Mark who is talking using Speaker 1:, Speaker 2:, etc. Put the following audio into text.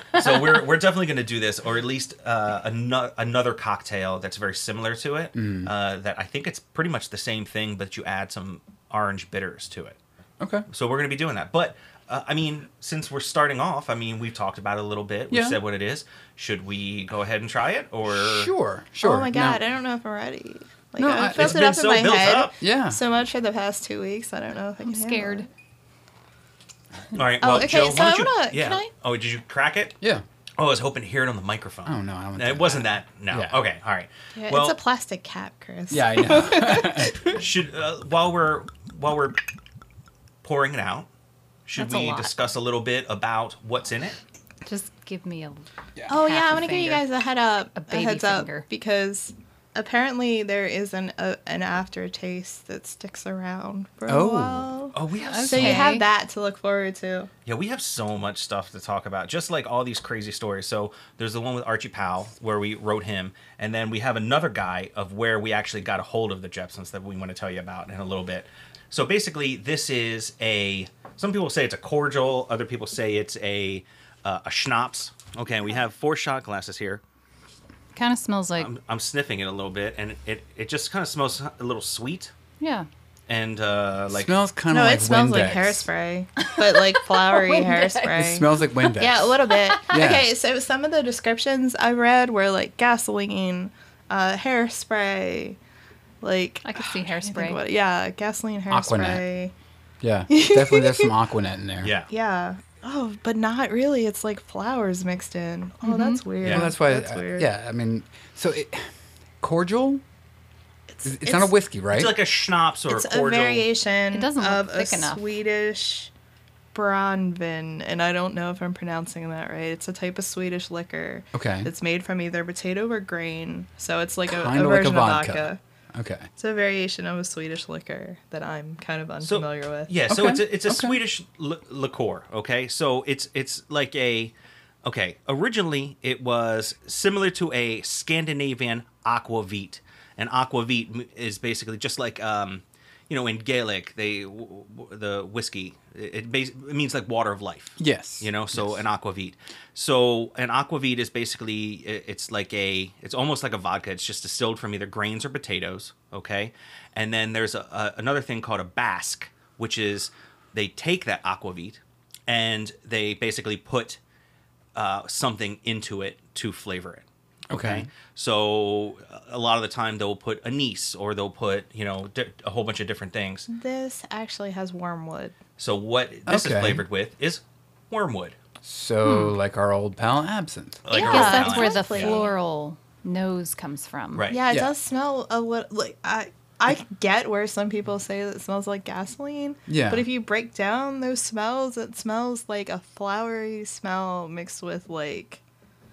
Speaker 1: So we're we're definitely going to do this, or at least uh, ano- another cocktail that's very similar to it. Uh, that I think it's pretty much the same thing, but you add some orange bitters to it.
Speaker 2: Okay.
Speaker 1: So we're going to be doing that. But uh, I mean, since we're starting off, I mean, we've talked about it a little bit. We
Speaker 2: Yeah.
Speaker 1: said what it is. Should we go ahead and try it, or
Speaker 2: Sure. Sure.
Speaker 3: Oh my
Speaker 2: Now-
Speaker 3: god, I don't know if I'm ready. Like
Speaker 2: No, I-
Speaker 3: I've
Speaker 1: It's
Speaker 3: built it
Speaker 1: been
Speaker 3: up in
Speaker 1: so
Speaker 3: my
Speaker 1: built
Speaker 3: head
Speaker 1: up.
Speaker 2: yeah.
Speaker 3: so much for the past two weeks. I don't know if I
Speaker 4: I'm
Speaker 3: can handle
Speaker 4: scared.
Speaker 3: it.
Speaker 1: All right.
Speaker 3: Oh,
Speaker 1: well,
Speaker 3: okay,
Speaker 1: Joe,
Speaker 3: so
Speaker 1: why
Speaker 3: I
Speaker 1: don't you,
Speaker 3: wanna-
Speaker 1: yeah.
Speaker 3: can I-
Speaker 1: Oh, did you crack it?
Speaker 2: yeah.
Speaker 1: Oh, I was hoping to hear it on the microphone.
Speaker 2: Oh, no, I don't
Speaker 1: It
Speaker 2: think
Speaker 1: wasn't that. No.
Speaker 2: Yeah.
Speaker 1: Okay. All right.
Speaker 3: Yeah,
Speaker 1: well,
Speaker 3: it's a plastic cap, Chris.
Speaker 2: Yeah. I know.
Speaker 1: should uh, while we're while we're pouring it out, should
Speaker 4: That's a
Speaker 1: we
Speaker 4: lot.
Speaker 1: discuss a little bit about what's in it?
Speaker 4: Just give me a.
Speaker 3: Oh
Speaker 4: Half
Speaker 3: yeah, I
Speaker 4: a
Speaker 3: want to give you
Speaker 4: finger.
Speaker 3: guys a head up, a,
Speaker 4: baby
Speaker 3: heads
Speaker 4: finger.
Speaker 3: up, because apparently there is an a, an aftertaste that sticks around for
Speaker 2: Oh.
Speaker 3: a while.
Speaker 1: Oh, we have
Speaker 3: So
Speaker 1: so
Speaker 3: you
Speaker 4: Okay.
Speaker 3: have that to look forward to.
Speaker 1: yeah, we have so much stuff to talk about. Just like all these crazy stories. So there's the one with Archie Powell where we wrote him, and then we have another guy of where we actually got a hold of the Jepsons that we want to tell you about in a little bit. So basically, this is a. Some people say it's a cordial. Other people say it's a uh, a schnapps. Okay, we have four shot glasses here.
Speaker 4: Kind of smells like
Speaker 1: I'm, I'm sniffing it a little bit, and it it just kind of smells a little sweet
Speaker 4: yeah.
Speaker 1: and uh, like
Speaker 2: smells kind of
Speaker 3: No,
Speaker 2: like
Speaker 3: it smells
Speaker 2: Windex.
Speaker 3: like hairspray, but like flowery
Speaker 4: Windex.
Speaker 3: hairspray.
Speaker 2: It smells like Windex.
Speaker 3: yeah, a little bit.
Speaker 2: Yeah.
Speaker 3: Okay, so some of the descriptions I read were like gasoline, uh, hairspray, like
Speaker 4: I could see
Speaker 3: I think
Speaker 4: hairspray.
Speaker 3: what- yeah, gasoline hairspray.
Speaker 2: Aquanet. Yeah, definitely there's some Aquanet in there.
Speaker 1: yeah.
Speaker 3: Yeah. Oh, but not really. It's like flowers mixed in. Oh, that's weird.
Speaker 1: Yeah.
Speaker 2: Well, that's why.
Speaker 3: That's
Speaker 2: uh,
Speaker 3: weird.
Speaker 2: yeah, I mean, so it, cordial. It's, it's, not a
Speaker 3: it's-
Speaker 2: whiskey, right?
Speaker 1: It's like a schnapps or
Speaker 3: It's
Speaker 1: a
Speaker 3: a
Speaker 1: cordial.
Speaker 3: variation
Speaker 4: It doesn't look
Speaker 3: of
Speaker 4: thick
Speaker 3: a
Speaker 4: enough.
Speaker 3: Swedish Brandvin, and I don't know if I'm pronouncing that right. It's a type of Swedish liquor.
Speaker 2: Okay.
Speaker 3: It's made from either potato or grain, so it's like a,
Speaker 2: Kinda
Speaker 3: a
Speaker 2: like a
Speaker 3: version
Speaker 2: vodka.
Speaker 3: of vodka.
Speaker 2: okay.
Speaker 3: It's a variation of a Swedish liquor that I'm kind of
Speaker 1: so,
Speaker 3: unfamiliar with.
Speaker 1: Yeah, so
Speaker 2: Okay,
Speaker 1: it's a, it's a
Speaker 2: okay.
Speaker 1: Swedish li- liqueur. Okay, so it's it's like a okay. Originally, it was similar to a Scandinavian aquavit, and aquavit m- is basically just like um, you know, in Gaelic, they w- w- the whiskey it, it, bas- it means like water of life.
Speaker 2: Yes.
Speaker 1: you know, so an aquavit. So an aquavit is basically i- it's like a it's almost like a vodka. It's just distilled from either grains or potatoes. Okay, and then there's a, a, another thing called a basque, which is they take that aquavit and they basically put uh, something into it to flavor it.
Speaker 2: Okay.
Speaker 1: So uh, a lot of the time they'll put anise or they'll put you know di- a whole bunch of different things.
Speaker 3: This actually has wormwood.
Speaker 1: So what this
Speaker 2: Okay.
Speaker 1: is flavored with is wormwood.
Speaker 2: So
Speaker 3: Hmm.
Speaker 2: like our old pal absinthe.
Speaker 1: Like a
Speaker 3: Yeah,
Speaker 4: I guess
Speaker 1: rock
Speaker 4: that's
Speaker 1: island.
Speaker 4: where the
Speaker 3: exactly.
Speaker 4: floral nose comes from.
Speaker 1: Right.
Speaker 3: Yeah, it
Speaker 2: Yeah.
Speaker 3: does smell a little like I I get where some people say that it smells like gasoline.
Speaker 2: Yeah.
Speaker 3: But if you break down those smells, it smells like a flowery smell mixed with like